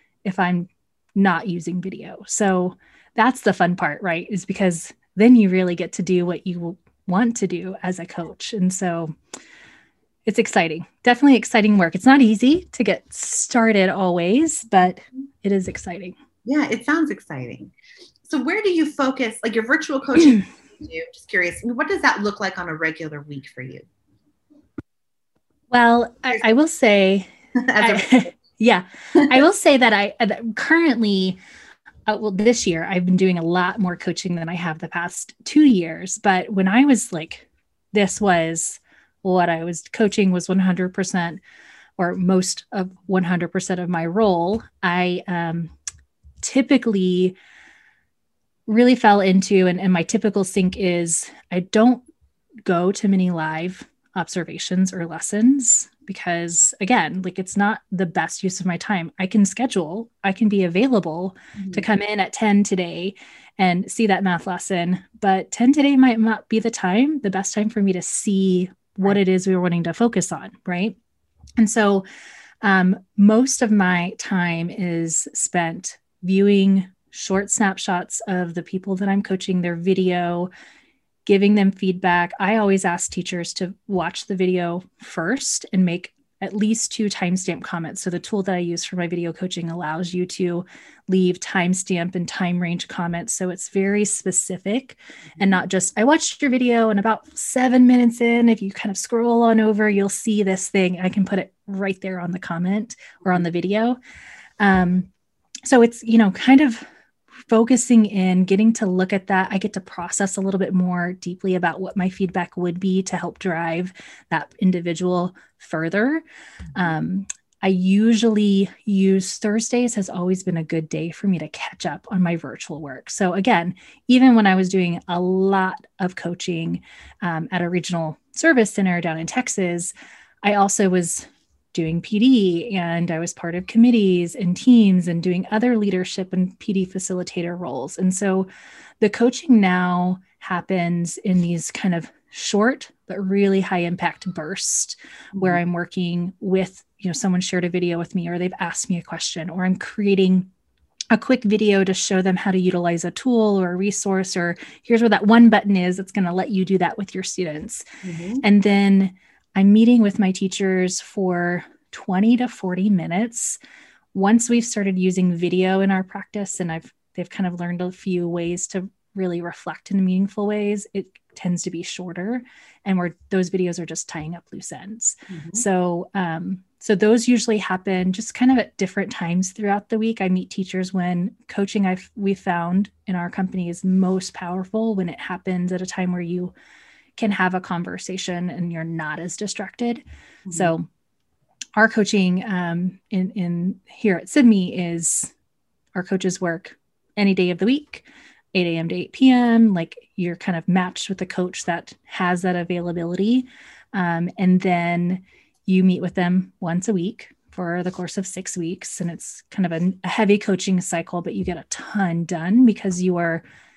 if I'm not using video. So that's the fun part, right? Is because then you really get to do what you want to do as a coach. And so it's exciting. Definitely exciting work. It's not easy to get started always, but it is exciting. Yeah, it sounds exciting. So where do you focus like your virtual coaching? just curious, what does that look like on a regular week for you? Well, I, I will say, I, yeah, I will say that I currently, uh, well, this year I've been doing a lot more coaching than I have the past two years. But when I was like, this was what I was coaching was 100% or most of 100% of my role, I um, typically really fell into, and, and my typical sink is I don't go to many live observations or lessons because again like it's not the best use of my time i can schedule i can be available mm-hmm. to come in at 10 today and see that math lesson but 10 today might not be the time the best time for me to see what it is we're wanting to focus on, right? And so um, most of my time is spent viewing short snapshots of the people that I'm coaching, their video, giving them feedback. I always ask teachers to watch the video first and make at least two timestamp comments. So the tool that I use for my video coaching allows you to leave timestamp and time range comments. So it's very specific and not just, I watched your video and about seven minutes in, if you kind of scroll on over, you'll see this thing. I can put it right there on the comment or on the video. Um, so it's, you know, kind of focusing in, getting to look at that, I get to process a little bit more deeply about what my feedback would be to help drive that individual further. Mm-hmm. Um, I usually use Thursdays has always been a good day for me to catch up on my virtual work. So again, even when I was doing a lot of coaching um, at a regional service center down in Texas, I also was doing PD and I was part of committees and teams and doing other leadership and PD facilitator roles. And so the coaching now happens in these kind of short but really high impact bursts mm-hmm. where I'm working with, you know, someone shared a video with me or they've asked me a question or I'm creating a quick video to show them how to utilize a tool or a resource or here's where that one button is that's going to let you do that with your students. Mm-hmm. And then I'm meeting with my teachers for 20 to 40 minutes. Once we've started using video in our practice and I've they've kind of learned a few ways to really reflect in meaningful ways, it tends to be shorter and where those videos are just tying up loose ends. Mm-hmm. So um, so those usually happen just kind of at different times throughout the week. I meet teachers when coaching I've we found in our company is most powerful when it happens at a time where you can have a conversation and you're not as distracted. Mm-hmm. So our coaching um, in, in here at Sibme is our coaches work any day of the week. 8 a.m. to 8 p.m. Like you're kind of matched with a coach that has that availability. Um, and then you meet with them once a week for the course of six weeks. And it's kind of a, a heavy coaching cycle, but you get a ton done because you are,